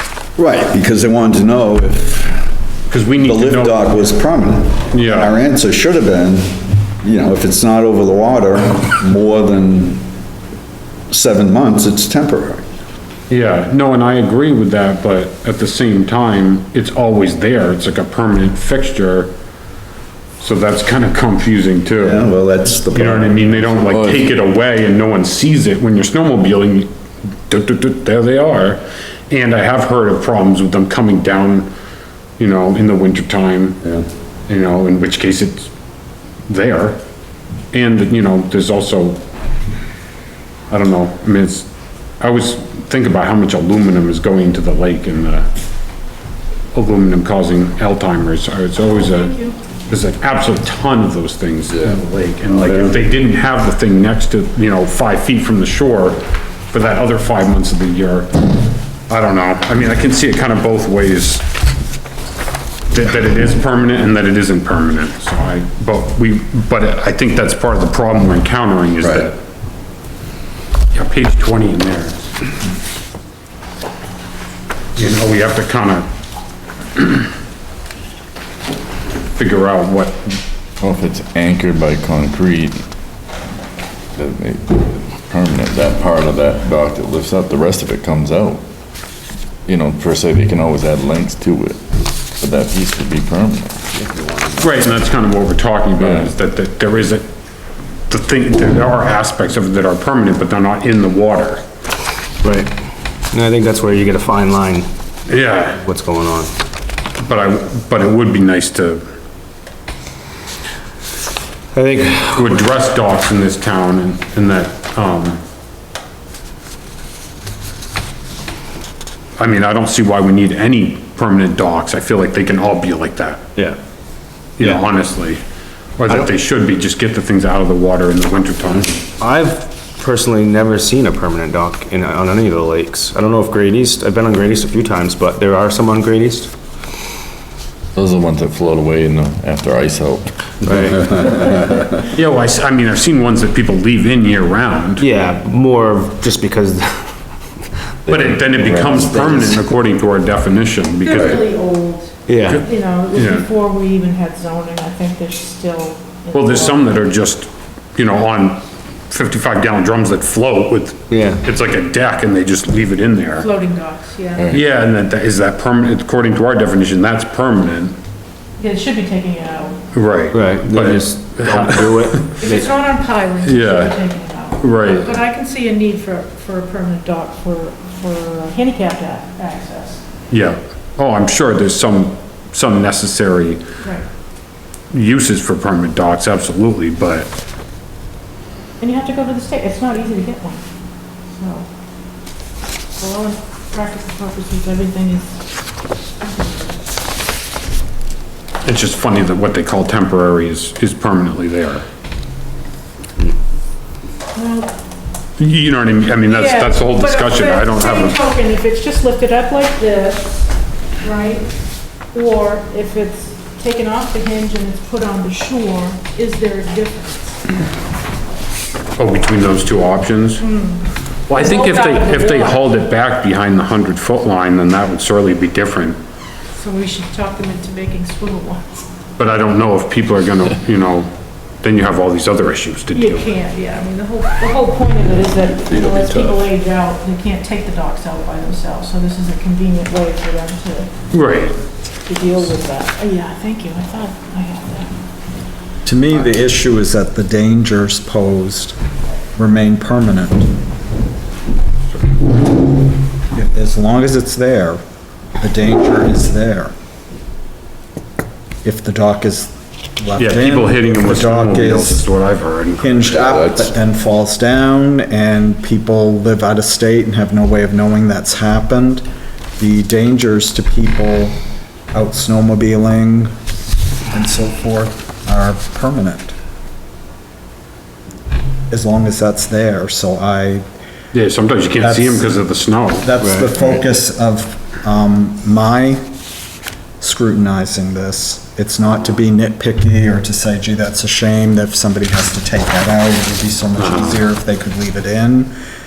Right, because they wanted to know if because we need the to lift know. dock was permanent. Yeah. Our answer should have been, you know, if it's not over the water more than seven months, it's temporary. Yeah, no, and I agree with that, but at the same time, it's always there. It's like a permanent fixture. So that's kind of confusing too. Yeah, well, that's the. You know what I mean? They don't Well, like it's- take it away and no one sees it when you're snowmobiling. duh, duh, duh, There they are. And I have heard of problems with them coming down, you know, in the wintertime. You know, in which case it's there. And, you know, there's also, I don't know, I mean, it's, I always think about how much aluminum is going into the lake and the aluminum causing Alzheimer's. Uh, It's always a, there's an absolute ton of those things in the lake. And like, if they didn't have the thing next to, you know, five feet from the shore for that other five months of the year, I don't know. I mean, I can see it kind of both ways. That, that it is permanent and that it isn't permanent, so I, but we, but I think that's part of the problem we're encountering is that. Yeah, page twenty in there. You know, we have to kind of figure out what, Well, if it's anchored by concrete, that may- permanent, that part of that dock that lifts up, the rest of it comes out. You know, per se, they can always add length to it, but that piece would be permanent. right, and that's kind of what we're talking about, is that, that there is a, the thing, there are aspects of it that are permanent, but they're not in the water. Right. And I think that's where you get a fine line, Yeah, what's going on. but I, but it would be nice to, I think, to address docks in this town and, and that, um, I mean, I don't see why we need any permanent docks. I feel like they can all be like that, yeah, you know, honestly. Or that they should be, just get the things out of the water in the wintertime. I've personally never seen a permanent dock in, on any of the lakes. I don't know if Great East, I've been on Great East a few times, but there are some on Great East. Those are the ones that float away in the, after ice out. Right. Yeah, well, I, s- I mean, I've seen ones that people leave in year round, Yeah, more of just because, but it, then it becomes permanent according to our definition because, fairly old, yeah, you know, it Yeah. was before we even had zoning, I think there's still. well, there's some that are just, you know, on fifty-five gallon drums that float with, Yeah. it's like a deck and they just leave it in there. Floating docks, yeah. Yeah, and that- that, is that permanent, according to our definition, that's permanent. Yeah, it should be taking it out. Right. right, But they it's, just don't do If it's it. not on pilings, it should Yeah. be taking it out. Right. But I can see a need for, for a permanent dock for, for handicapped a- access. yeah, oh, I'm sure there's some, some necessary Right. uses for permanent docks, absolutely, but, And you have to go to the state, it's not easy to get one, so. For all practical purposes, everything is, it's just funny that what they call temporary is, is permanently there. well, You- You know what I mean, I mean, that's, that's the whole Yeah, but- discussion, but I don't Same have a, token, if it's just lifted up like this, right, or if it's taken off the hinge and it's put on the shore, is there a difference? oh, between those two options? Hmm. Well, I think if they, if they hauled it back behind the hundred foot line, then that would certainly be different. So we should talk them into making swivel ones. But I don't know if people are gonna, you know, then you have all these other issues to You deal with. can't, yeah, I mean, the whole, the whole point of it is that, you know, as people age out, they can't take the docks out by themselves, so this is a convenient way for them to, Right. to deal with that. Oh, Yeah, thank you, I thought I had that. To me, the issue is that the dangers posed remain permanent. As long as it's there, the danger is there. If the dock is left in. Yeah, people hitting them if with the dock snowmobiles is is what I've heard. Hinged up, but then falls down, and people live out of state and have no way of knowing that's happened. The dangers to people out snowmobiling and so forth are permanent. As long as that's there, so I, Yeah, sometimes you can't see them because of the snow. that's the focus of, um, my scrutinizing this. It's not to be nitpicky or to say, gee, that's a shame that if somebody has to take that out, it would be so much easier if they could leave it in.